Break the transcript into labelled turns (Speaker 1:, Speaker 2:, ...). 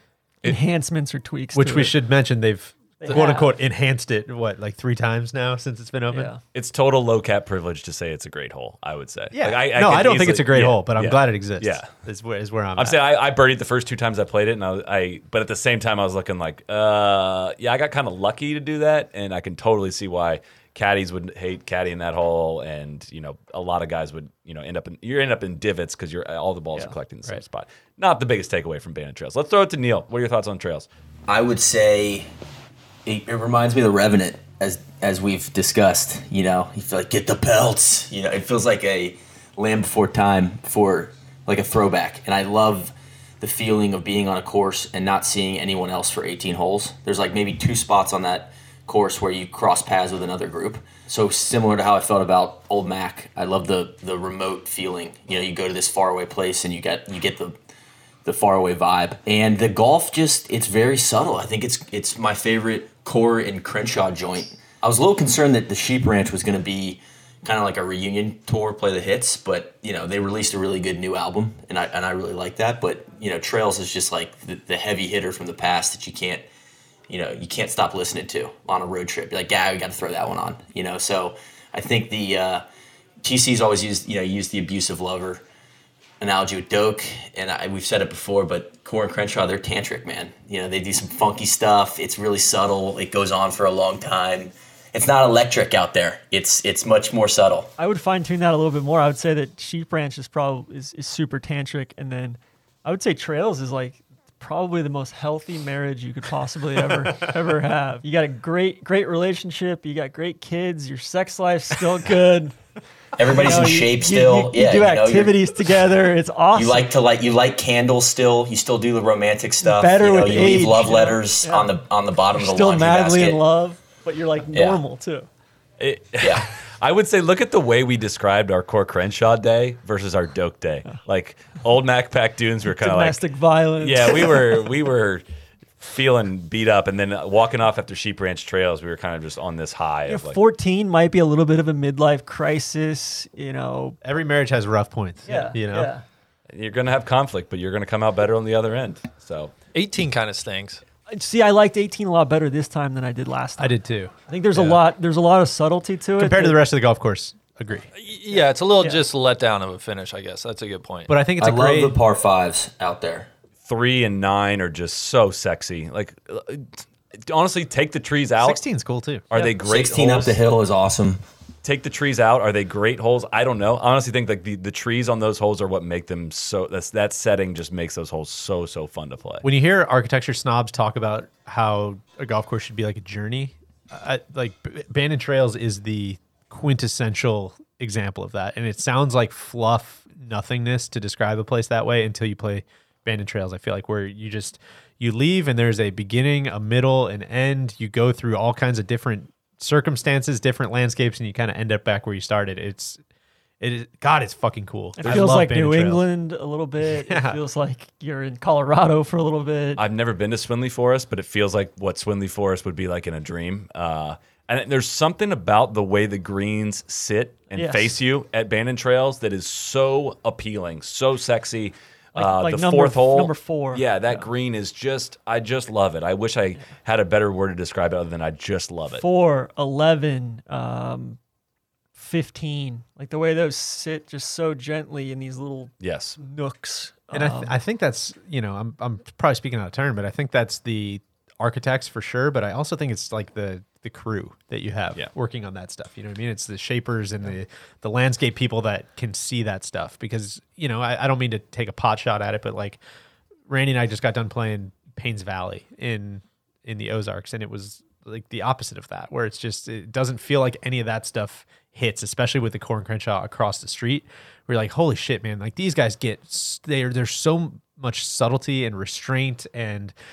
Speaker 1: enhancements or tweaks.
Speaker 2: Which we
Speaker 1: it.
Speaker 2: should mention they've
Speaker 1: They
Speaker 2: quote
Speaker 1: have.
Speaker 2: unquote enhanced it what like three times now since it's been open.
Speaker 1: Yeah.
Speaker 3: It's total low cap privilege to say it's a great hole. I would say.
Speaker 2: Yeah,
Speaker 3: Like,
Speaker 2: no, I don't think it's a great
Speaker 3: yeah,
Speaker 2: hole, but I'm
Speaker 3: yeah.
Speaker 2: glad it exists.
Speaker 3: Yeah.
Speaker 2: is where is where I'm. At?
Speaker 3: I'm
Speaker 2: at.
Speaker 3: saying I, I birdied the first two times I played it, and I, was- I but at the same time I was looking like, uh, yeah, I got kind of lucky to do that, and I can totally see why caddies would hate caddying that hole, and you know a lot of guys would you know end up in you end up in divots because you're all the balls are collecting in the same
Speaker 2: right.
Speaker 3: spot. Not the biggest takeaway from Bandon Trails. Let's throw it to Neil. What are your thoughts on trails?
Speaker 4: I would say it, it reminds me of the Revenant, as as we've discussed. You know, you feel like get the pelts. You know, it feels like a Land Before Time for like a throwback, and I love the feeling of being on a course and not seeing anyone else for 18 holes. There's like maybe two spots on that course where you cross paths with another group. So similar to how I felt about Old Mac, I love the the remote feeling. You know, you go to this faraway place and you get you get the the faraway vibe. And the golf just it's very subtle. I think it's it's my favorite Coore and Crenshaw joint. I was a little concerned that the Sheep Ranch was going to be kind of like a reunion tour, play the hits, but you know they released a really good new album, and I and I really like that. But you know Trails is just like the, the heavy hitter from the past that you can't you know you can't stop listening to on a road trip. You're like, yeah, we got to throw that one on. You know, so I think the uh, TC's always used you know used the abusive lover analogy with Doak, and I, we've said it before, but Coore and Crenshaw, they're tantric, man. You know, they do some funky stuff. It's really subtle. It goes on for a long time. It's not electric out there. It's it's much more subtle.
Speaker 1: I would fine tune that a little bit more. I would say that Sheep Ranch is probably is, is super tantric, and then I would say Trails is like probably the most healthy marriage you could possibly ever ever have. You got a great great relationship. You got great kids. Your sex life's still good.
Speaker 4: Everybody's
Speaker 1: You know,
Speaker 4: in shape
Speaker 1: you-
Speaker 4: still.
Speaker 1: You, you
Speaker 4: yeah,
Speaker 1: do
Speaker 4: you know, you're-
Speaker 1: activities together. It's awesome.
Speaker 4: You like to like you light candles still. You still do the romantic stuff.
Speaker 1: Better
Speaker 4: you know,
Speaker 1: with
Speaker 4: you leave
Speaker 1: age,
Speaker 4: love
Speaker 1: you know?
Speaker 4: letters
Speaker 1: Yeah.
Speaker 4: on the on the bottom
Speaker 1: You're
Speaker 4: of the
Speaker 1: still
Speaker 4: laundry
Speaker 1: madly
Speaker 4: basket.
Speaker 1: in love, but you're like
Speaker 4: Yeah.
Speaker 1: normal too.
Speaker 3: It,
Speaker 4: Yeah.
Speaker 3: I would say look at the way we described our Coore Crenshaw day versus our Doak day. Like old Mac Pack dunes were kind of like
Speaker 1: Domestic violence.
Speaker 3: yeah, we were we were feeling beat up, and then walking off after Sheep Ranch Trails, we were kind of just on this high
Speaker 1: You know,
Speaker 3: of like
Speaker 1: 14 might be a little bit of a midlife crisis. You know.
Speaker 2: Every marriage has rough points.
Speaker 1: Yeah.
Speaker 2: you know.
Speaker 1: Yeah.
Speaker 3: you're gonna have conflict, but you're gonna come out better on the other end. So
Speaker 5: 18 kind of stinks.
Speaker 1: Uh, see, I liked 18 a lot better this time than I did last time.
Speaker 2: I did too.
Speaker 1: I think there's a lot. There's a lot of subtlety to it.
Speaker 2: Compared to the rest of the golf course, agree.
Speaker 5: Yeah, it's a little
Speaker 1: Yeah.
Speaker 5: just let down of a finish, I guess. That's a good point.
Speaker 2: But I think it's
Speaker 4: I
Speaker 2: a
Speaker 4: love
Speaker 2: great.
Speaker 4: the par fives out there.
Speaker 3: Three and nine are just so sexy. Like uh, honestly, take the trees out.
Speaker 2: 16's cool too.
Speaker 3: Are they great?
Speaker 4: 16 up the hill is awesome.
Speaker 3: take the trees out. Are they great holes? I don't know. I honestly think like the, the trees on those holes are what make them so. That's that setting just makes those holes so so fun to play.
Speaker 2: When you hear architecture snobs talk about how a golf course should be like a journey, I, like B- Bandon Trails is the quintessential example of that, and it sounds like fluff nothingness to describe a place that way until you play Bandon Trails. I feel like where you just you leave and there's a beginning, a middle, an end. You go through all kinds of different circumstances, different landscapes, and you kind of end up back where you started. It's it is God, it's fucking cool.
Speaker 1: It
Speaker 2: I
Speaker 1: feels like
Speaker 2: Bandon
Speaker 1: New
Speaker 2: Trails.
Speaker 1: England a little bit.
Speaker 2: Yeah.
Speaker 1: It feels like you're in Colorado for a little bit.
Speaker 3: I've never been to Swinley Forest, but it feels like what Swinley Forest would be like in a dream. Uh, and there's something about the way the greens sit and
Speaker 1: Yes.
Speaker 3: face you at Bandon Trails that is so appealing, so sexy.
Speaker 1: Like-
Speaker 3: uh,
Speaker 1: like
Speaker 3: the
Speaker 1: number
Speaker 3: fourth hole,
Speaker 1: number four.
Speaker 3: Yeah, that
Speaker 1: Yeah.
Speaker 3: green is just, I just love it. I wish I had a better word to describe it other than I just love it.
Speaker 1: 4, 11, um, 15. Like the way those sit just so gently in these little
Speaker 3: Yes.
Speaker 1: nooks.
Speaker 2: And I, th-
Speaker 1: Um,
Speaker 2: I think that's you know I'm I'm probably speaking out of turn, but I think that's the architects for sure. But I also think it's like the the crew that you have
Speaker 3: Yeah.
Speaker 2: working on that stuff. You know what I mean? It's the shapers and the the landscape people that can see that stuff. Because you know I, I don't mean to take a pot shot at it, but like Randy and I just got done playing Paynes Valley in in the Ozarks, and it was like the opposite of that, where it's just it doesn't feel like any of that stuff hits, especially with the Coore Crenshaw across the street. We're like, holy shit, man! Like these guys get they're they're so much subtlety and restraint and